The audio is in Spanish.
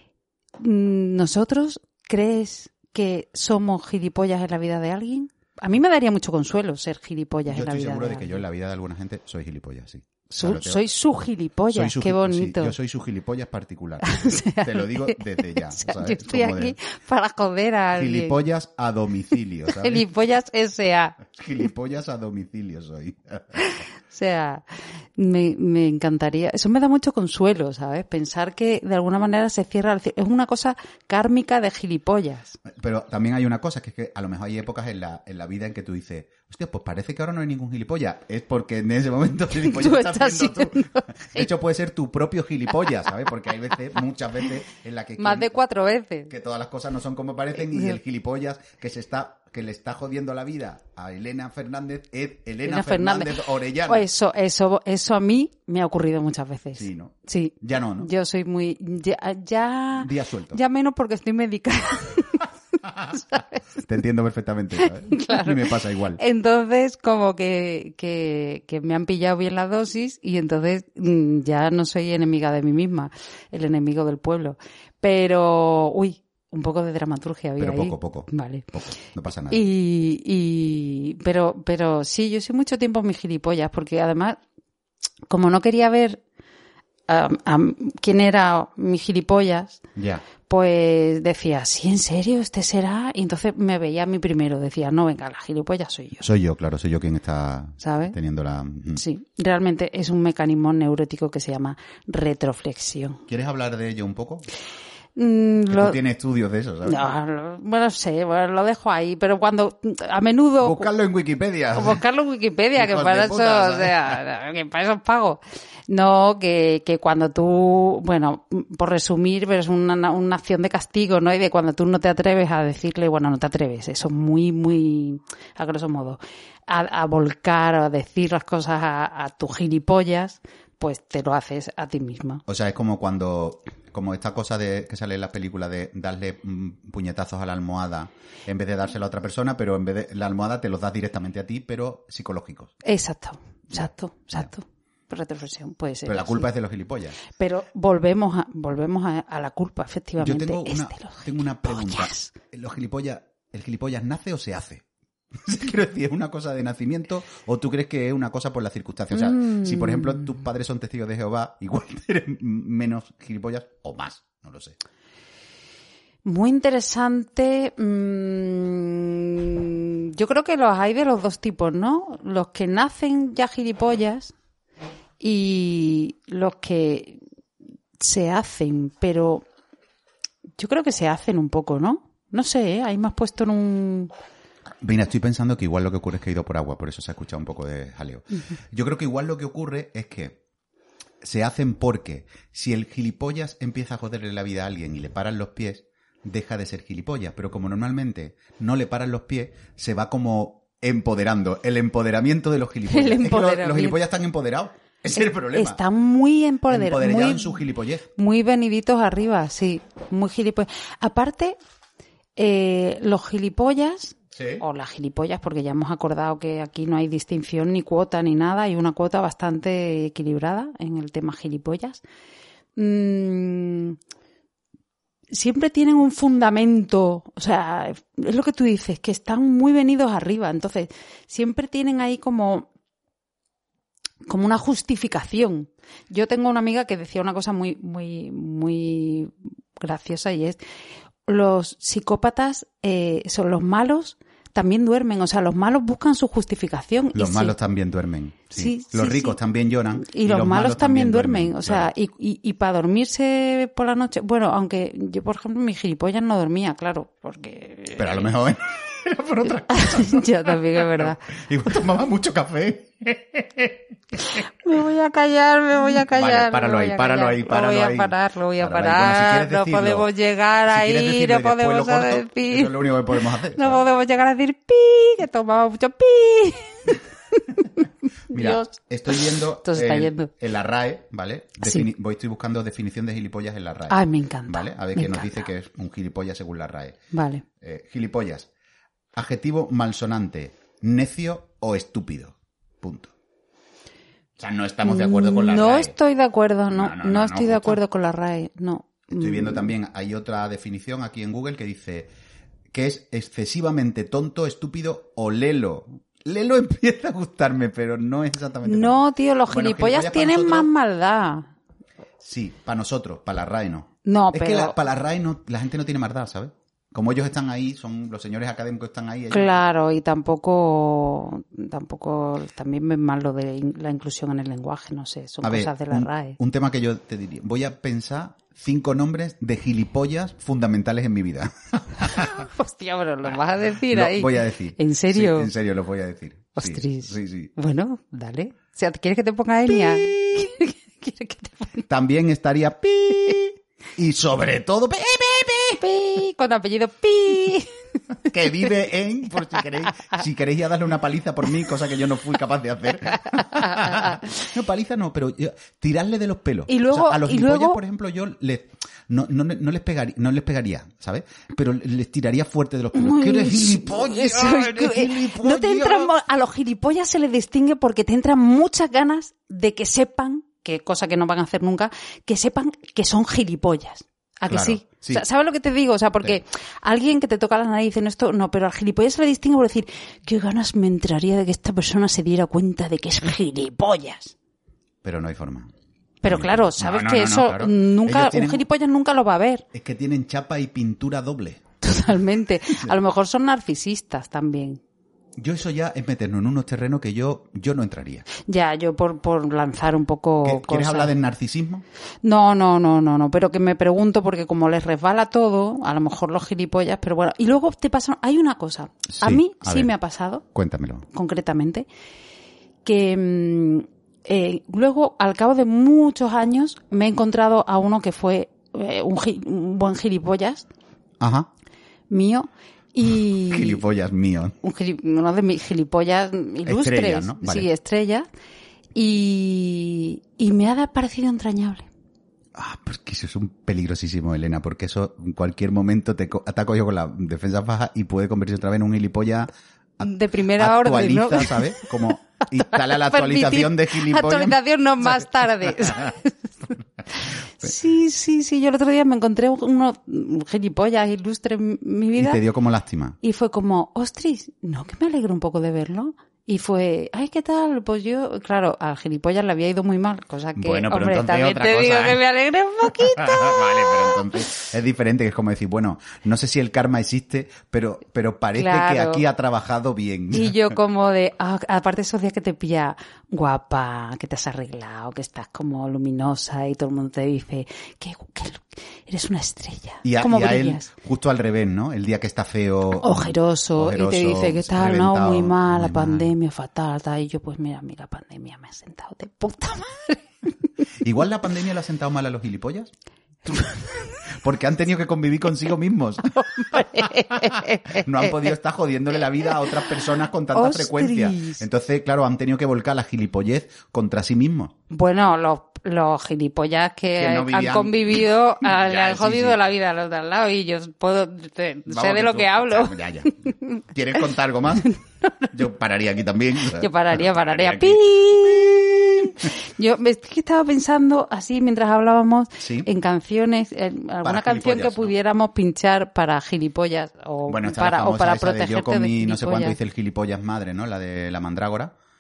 Mm, ¿Nosotros crees que somos gilipollas en la vida de alguien? A mí me daría mucho consuelo ser gilipollas Yo en la estoy vida seguro de que alguien. yo en la vida de alguna gente soy gilipollas, sí. Su- Claro, te- soy su gilipollas, soy su qué gil- sí, bonito. yo soy su gilipollas particular. sea, te lo digo desde ya. O sea, ¿sabes? yo estoy Como de aquí para joder a alguien. Gilipollas a domicilio, ¿sabes? Gilipollas S.A. Gilipollas a domicilio soy. O sea, me, me encantaría. Eso me da mucho consuelo, ¿sabes? Pensar que de alguna manera se cierra. el ci- Es una cosa kármica de gilipollas. Pero también hay una cosa, que es que a lo mejor hay épocas en la, en la vida en que tú dices, hostia, pues parece que ahora no hay ningún gilipollas. Es porque en ese momento gilipollas Tú estás estás siendo tú. siendo De hecho, puede ser tu propio gilipollas, ¿sabes? Porque hay veces, muchas veces, en las que, Más de cuatro veces. que todas las cosas no son como parecen y el gilipollas que se está que le está jodiendo la vida a Elena Fernández es Elena, Elena Fernández, Fernández. Pues, Orellana. O Eso, eso, eso a mí me ha ocurrido muchas veces. Sí, ¿no? Sí. Ya no, ¿no? Yo soy muy. Ya, ya, Día suelto. ya menos porque estoy medicada. Te entiendo perfectamente. ¿sabes? A mí me pasa igual. Eh, Entonces, como que, que, que me han pillado bien la dosis y entonces mm, ya no soy enemiga de mí misma, el enemigo del pueblo. Pero, uy, un poco de dramaturgia había Pero ahí. poco, poco. Ah. Vale. Poco, no pasa nada. Y, y, pero, pero sí, yo soy mucho tiempo en mis gilipollas porque además, como no quería ver a, a quién era mi gilipollas, Ya. pues decía, sí, en serio, este será. Y entonces me veía a mí primero, decía, no, venga, la gilipollas soy yo. Soy yo, claro, soy yo quien está ¿Sabes? teniendo la... mm. Ujú. ¿Eh? Sí, realmente es un mecanismo neurótico que se llama retroflexión. ¿Quieres hablar de ello un poco? Que Mm, tú lo- tienes estudios de eso, ¿sabes? No, lo- bueno, sé, bueno, lo dejo ahí, pero cuando a menudo Buscarlo en Wikipedia. o buscarlo en Wikipedia, que Hijos para de eso, puta, o ¿sabes? sea, que para eso pago. No, que, que cuando tú, bueno, por resumir, pero es una, una acción de castigo, ¿no? Y de cuando tú no te atreves a decirle, bueno, no te atreves, eso muy, muy, a grosso modo, a, a volcar o a decir las cosas a, a tu gilipollas, pues te lo haces a ti misma. O sea, es como cuando, como esta cosa de que sale en las películas de darle mm, puñetazos a la almohada en vez de dárselo a otra persona, pero en vez de la almohada te los das directamente a ti, pero psicológicos. Exacto, exacto, exacto. Retroflexión, puede ser. Pero la así. culpa es de los gilipollas. Pero volvemos a, volvemos a, a la culpa, efectivamente. Yo tengo Es una, de los tengo una pregunta. gilipollas. ¿Los gilipollas, ¿El gilipollas nace o se hace? Quiero decir, ¿es una cosa de nacimiento o tú crees que es una cosa por las circunstancias? O sea, si por ejemplo tus Mm. padres son testigos de Jehová, igual eres menos gilipollas o más, no lo sé. Muy interesante. mm, yo creo que los hay de los dos tipos, ¿no? Los que nacen ya gilipollas y los que se hacen, pero yo creo que se hacen un poco, ¿no? No sé, ¿eh? ahí me has puesto en un... Mira, estoy pensando que igual lo que ocurre es que he ido por agua, por eso se ha escuchado un poco de jaleo. Yo creo que igual lo que ocurre es que se hacen porque si el gilipollas empieza a joderle la vida a alguien y le paran los pies, deja de ser gilipollas. Pero como normalmente no le paran los pies, se va como empoderando. El empoderamiento de los gilipollas. El Es que los- los, empoderamiento. gilipollas están empoderados. Ese es el problema. Está muy empoderado. empoderados muy- en su gilipollez. Muy veniditos arriba, sí. Muy gilipollas. Aparte, eh, los gilipollas, Sí. o las gilipollas, porque ya hemos acordado que aquí no hay distinción ni cuota ni nada, hay una cuota bastante equilibrada en el tema gilipollas. Mm, siempre tienen un fundamento, o sea, es lo que tú dices, que están muy venidos arriba, entonces siempre tienen ahí como como una justificación. Yo tengo una amiga que decía una cosa muy muy muy graciosa y es los psicópatas eh, son los malos también duermen, o sea, los malos buscan su justificación. y Los si- malos también duermen. sí. Sí, los sí, ricos sí. también lloran. y los, malos, también duermen, o sea, claro. y, para dormirse por la noche, bueno, aunque yo, por ejemplo, mi gilipollas no dormía, claro, porque... Pero a lo mejor era por otra yo también, es verdad. Igual tomaba mucho café. Me voy a callar, me voy a callar. me Vale, páralo voy ahí, a páralo callar. ahí, páralo Lo voy ahí. a parar, lo voy a Páralo ahí. Bueno, si parar. quieres no decirlo, podemos llegar Si quieres ahí, no decirlo y después podemos lo corto, hacer Eso es pi. lo único que podemos hacer. No ¿sabes? podemos llegar a decir pi, que tomaba mucho pi. Mira, Dios. estoy viendo Esto se está el- yendo. en la RAE, ¿vale? Sí. Defini- Voy estoy buscando definición de gilipollas en la RAE. Ay, me encanta. ¿Vale? A ver me qué nos encanta. dice que es un gilipollas según la RAE. Vale. Eh, gilipollas. Adjetivo malsonante, necio o estúpido. Punto. O sea, no estamos de acuerdo con la no RAE. estoy de acuerdo, no. No, No, no, no, estoy no, de justo. acuerdo con la RAE, no. Mm. Estoy viendo también, hay otra definición aquí en Google que dice que es excesivamente tonto, estúpido o lelo. Lelo empieza a gustarme, pero no es exactamente. No, tío, los Bueno, gilipollas, gilipollas para tienen nosotros- más maldad. tonto. Sí, para nosotros, para la RAE no. No, es pero... que la- para la RAE no, la gente no tiene maldad, ¿sabes? Como ellos están ahí, son los señores académicos están ahí. ellos- Claro, y tampoco, tampoco también ven mal lo de in- la inclusión en el lenguaje, no sé, son A ver, cosas de la un, RAE. un tema que yo te diría. Voy a pensar cinco nombres de gilipollas fundamentales en mi vida. Hostia, pero lo vas a decir Lo ahí. voy a decir. ¿En serio? Sí, en serio, los voy a decir. Sí, Ostris. sí, sí. Bueno, dale. O sea, ¿quieres que te ponga Enya? ¿Quieres que te ponga también estaría pi y sobre todo pi, pi, Pi? Con apellido Pi. pi, que vive en por si queréis si queréis ya darle una paliza por mí cosa que yo no fui capaz de hacer no paliza no pero yo- tirarle de los pelos Y luego- O sea, a los y gilipollas luego- por ejemplo yo les no, no, no les pegaría no les pegaría sabes pero les tiraría fuerte de los pelos que eres gilipollas Eso es eres que- No te gilipollas. entran, mo- a los gilipollas se les distingue porque te entran muchas ganas de que sepan, que cosa que no van a hacer nunca, que sepan que son gilipollas. ¿A que Claro, sí? sí. O sea, ¿Sabes lo que te digo? O sea, porque alguien que te toca la nariz en esto, no, pero al gilipollas se le distingue por decir, qué ganas me entraría de que esta persona se diera cuenta de que es gilipollas. pero no hay forma Pero claro, sabes Mm. No, no, que no, no, eso claro. Ellos nunca, tienen- un gilipollas nunca lo va a ver. es que tienen chapa y pintura doble Totalmente. A lo mejor son narcisistas también. yo eso ya es meternos en unos terrenos que yo yo no entraría Ya, yo por, por lanzar un poco. ¿Qué- ¿Quieres cosas. hablar del narcisismo? No, no, no, no, no. Pero que me pregunto porque como les resbala todo, a lo mejor los gilipollas, pero bueno. Y luego te pasan. Hay una cosa. a Sí, mí a sí ver. me ha pasado, Cuéntamelo. concretamente, que mm, eh, luego, al cabo de muchos años, me he encontrado a uno que fue eh, un, gi- un buen gilipollas Ajá. mío y. Gilipollas mío. un gili- uno de mis gilipollas ilustres, Estrellas, ¿no? Vale. sí, estrellas, Y, y me ha parecido entrañable. Ah, porque eso es un peligrosísimo, Elena, porque eso en cualquier momento te co- ataco yo con la defensa baja y puede convertirse otra vez en un gilipollas. a- De primera orden, ¿no? actualiza, ¿sabes? Como instala la actualización de Permitir gilipollas. Actualización no más tarde. sí, sí, sí. Yo el otro día me encontré unos gilipollas ilustres en mi Y vida. te dio como lástima. Y fue como, ostris, no, que me alegro un poco de verlo. Y fue, ay, ¿qué tal? Pues yo, claro, al gilipollas le había ido muy mal, cosa que, Bueno, pero hombre, entonces también otra te cosa, digo ¿eh? que me alegre un poquito. Ah, vale, pero entonces es diferente, que es como decir, bueno, no sé si el karma existe, pero, pero parece que Claro. aquí ha trabajado bien. Y yo como de, ah, aparte esos días que te pilla guapa, que te has arreglado, que estás como luminosa y todo el mundo te dice, que, eres una estrella. Y a, ¿Cómo y a él, brillas? justo al revés, ¿no? El día que está feo. Ojeroso, y te ojeroso, dice que tal, no, reventado, muy mal, la muy pandemia, fatal, tal. Y yo, pues mira, mira, pandemia me ha sentado de puta madre. Igual la pandemia le ha sentado mal a los gilipollas. Porque han tenido que convivir consigo mismos. No han podido estar jodiéndole la vida a otras personas con tanta Ostris. frecuencia. Entonces, claro, han tenido que volcar la gilipollez contra sí mismos. Bueno, los, los gilipollas que, Que no han vivían. convivido ah, le Ya, han sí, jodido sí. la vida a los de al lado y yo puedo, te- sé Vamos, de lo tú- que hablo. Ya, ya. ¿Quieres contar algo más? Yo pararía aquí también. Yo pararía, pararía. aquí. ¡Pim! Yo me- es que estaba pensando así mientras hablábamos Sí. en canciones, en alguna Para canción que gilipollas, ¿no? pudiéramos pinchar para gilipollas o Bueno, está la para, o famosa para esa de protegerte yo comí de no sé cuánto gilipollas. dice el gilipollas madre, ¿no? La de la mandrágora.